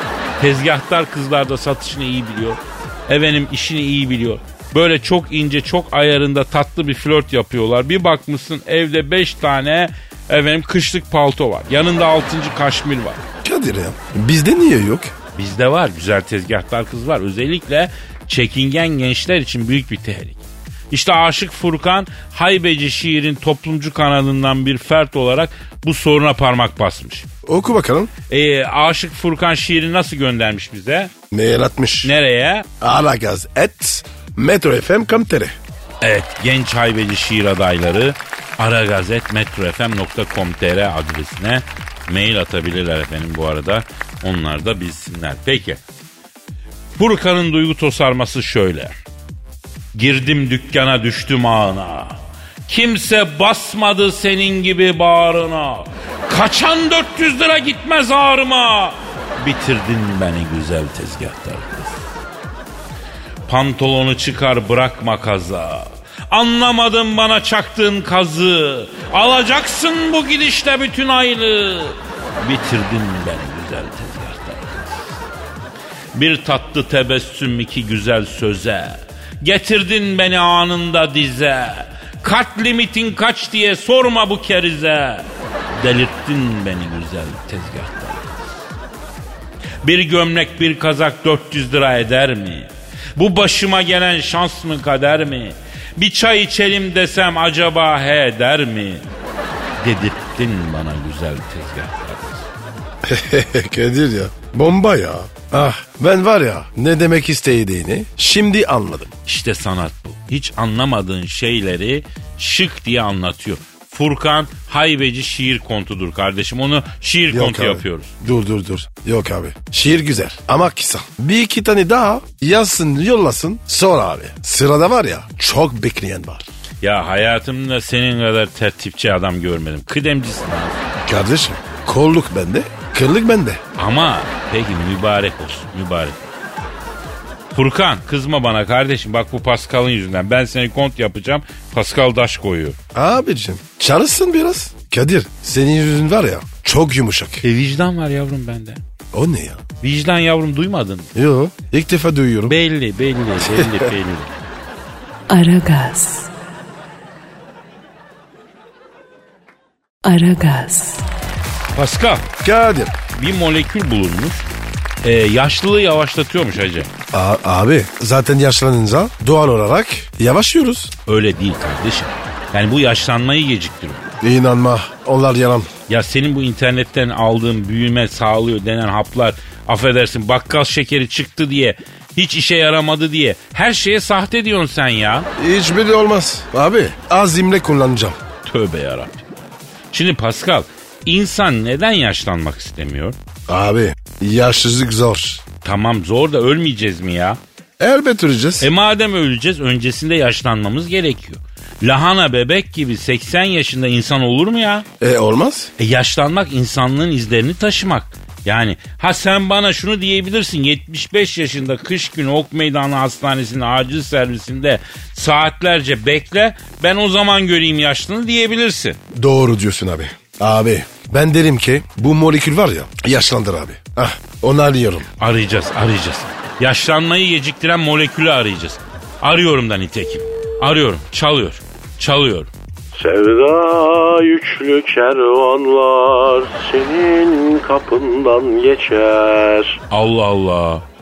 Tezgahtar kızlar da satışını iyi biliyor. Efendim işini iyi biliyor. Böyle çok ince çok ayarında tatlı bir flört yapıyorlar. Bir bakmışsın evde 5 tane efendim kışlık palto var. Yanında 6. kaşmir var. Kadir ya. Bizde niye yok? Bizde var güzel tezgahtar kız var. Özellikle çekingen gençler için büyük bir tehlike. İşte Aşık Furkan Haybeci şiirin toplumcu kanalından bir fert olarak bu soruna parmak basmış. Oku bakalım. Ee, Aşık Furkan şiiri nasıl göndermiş bize? Mail atmış. Nereye? Aragaz et Metro FM Kamtere. Evet genç haybeci şiir adayları aragazetmetrofm.com.tr adresine mail atabilirler efendim bu arada. Onlar da bilsinler. Peki. Furkan'ın duygu tosarması şöyle. Girdim dükkana düştüm ağına. Kimse basmadı senin gibi bağrına. Kaçan 400 lira gitmez ağrıma. Bitirdin beni güzel tezgahtar kız. Pantolonu çıkar bırakma kaza. Anlamadım bana çaktığın kazı. Alacaksın bu gidişle bütün aylığı. Bitirdin beni güzel tezgahtar kız. Bir tatlı tebessüm iki güzel söze. Getirdin beni anında dize. Kat limitin kaç diye sorma bu kerize. Delirttin beni güzel tezgahtar bir gömlek bir kazak 400 lira eder mi? Bu başıma gelen şans mı kader mi? Bir çay içelim desem acaba he eder mi? Dedirttin bana güzel tezgahlar. Kadir ya. Bomba ya. Ah ben var ya ne demek istediğini şimdi anladım. İşte sanat bu. Hiç anlamadığın şeyleri şık diye anlatıyor. Furkan Haybeci şiir kontudur kardeşim. Onu şiir kontu abi. yapıyoruz. Dur dur dur. Yok abi. Şiir güzel ama kısa. Bir iki tane daha yazsın yollasın sonra abi. Sırada var ya çok bekleyen var. Ya hayatımda senin kadar tertipçi adam görmedim. Kıdemcisin abi. Kardeşim kolluk bende kırlık bende. Ama peki mübarek olsun mübarek. Furkan kızma bana kardeşim bak bu Pascal'ın yüzünden. Ben seni kont yapacağım. Pascal daş koyuyor. Abicim çalışsın biraz. Kadir senin yüzün var ya çok yumuşak. E vicdan var yavrum bende. O ne ya? Vicdan yavrum duymadın mı? Yo ilk defa duyuyorum. Belli belli belli belli. Aragaz. Aragaz. Pascal Kadir. bir molekül bulunmuş. E, yaşlılığı yavaşlatıyormuş hacı. A- abi zaten yaşlanınca doğal olarak yavaşlıyoruz. Öyle değil kardeşim. Yani bu yaşlanmayı geciktiriyor. İnanma onlar yalan. Ya senin bu internetten aldığın büyüme sağlıyor denen haplar affedersin bakkal şekeri çıktı diye hiç işe yaramadı diye her şeye sahte diyorsun sen ya. Hiçbiri olmaz. Abi azimle kullanacağım. Tövbe yarabbim. Şimdi Pascal insan neden yaşlanmak istemiyor? Abi yaşsızlık zor. Tamam zor da ölmeyeceğiz mi ya? Elbet öleceğiz. E madem öleceğiz öncesinde yaşlanmamız gerekiyor. Lahana bebek gibi 80 yaşında insan olur mu ya? E olmaz. E yaşlanmak insanlığın izlerini taşımak. Yani ha sen bana şunu diyebilirsin 75 yaşında kış günü Ok Meydanı Hastanesi'nin acil servisinde saatlerce bekle ben o zaman göreyim yaşlını diyebilirsin. Doğru diyorsun abi. Abi ben derim ki bu molekül var ya yaşlandır abi. Ah onu arıyorum. Arayacağız arayacağız. Yaşlanmayı geciktiren molekülü arayacağız. Arıyorum da nitekim. Arıyorum çalıyor çalıyor. Sevda yüklü kervanlar senin kapından geçer. Allah Allah.